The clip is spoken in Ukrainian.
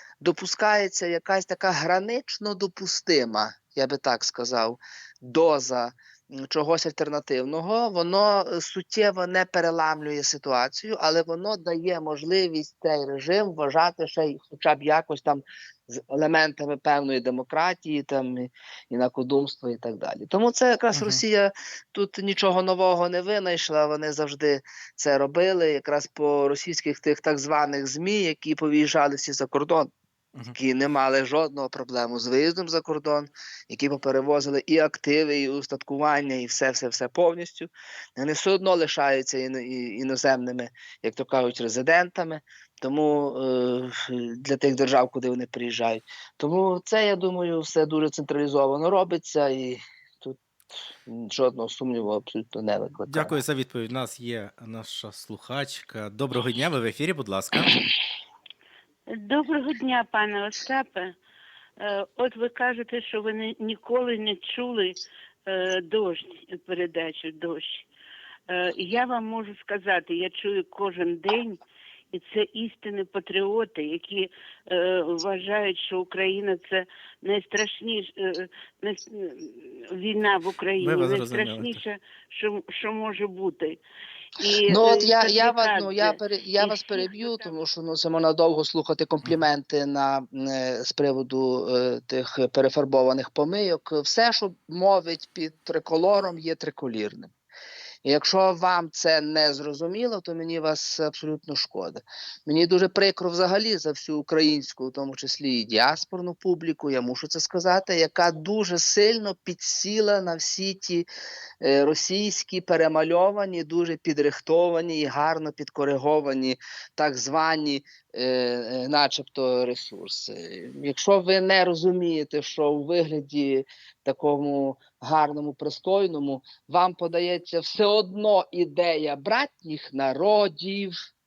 допускається якась така гранично допустима, я би так сказав, доза чогось альтернативного. Воно е, суттєво не переламлює ситуацію, але воно дає можливість цей режим вважати ще й хоча б якось там з елементами певної демократії, там і- інакодумства і так далі. Тому це якраз Мгм. Росія тут нічого нового не винайшла. Вони завжди це робили, якраз по російських тих так званих ЗМІ, які повиїжджали всі за кордон. Які не мали жодного проблему з виїздом за кордон, які поперевозили і активи, і устаткування, і все, все, все повністю. Вони все одно лишаються іно- іноземними, як то кажуть, резидентами. Тому е, для тих держав, куди вони приїжджають. Тому це, я думаю, все дуже централізовано робиться і тут жодного сумніву абсолютно не викликає. Дякую за відповідь. У нас є наша слухачка. Доброго дня, ви в ефірі, будь ласка. Доброго дня, пане Остапе. Е, От ви кажете, що ви ні- ніколи не чули е, дощ, передачу дощ. Е, Я вам можу сказати, я чую кожен день, і це істинні патріоти, які е, вважають, що Україна це найстрашніше, е, най- війна в Україні найстрашніше, що, що може бути. І, Ну от е, я, я, вас, ну, я, пере, я вас переб'ю, тому що ну, це можна довго слухати компліменти на, е, з приводу е, тих перефарбованих помийок. Все, що мовить під триколором, є триколірним. І якщо вам це не зрозуміло, то мені вас абсолютно шкода. Мені дуже прикро взагалі за всю українську, в тому числі і діаспорну публіку, я мушу це сказати, яка дуже сильно підсіла на всі ті е, російські перемальовані, дуже підрихтовані і гарно підкориговані так звані, начебто, ресурси. Якщо ви не розумієте, що у вигляді такому гарному, пристойному вам подається все одно ідея братніх народів.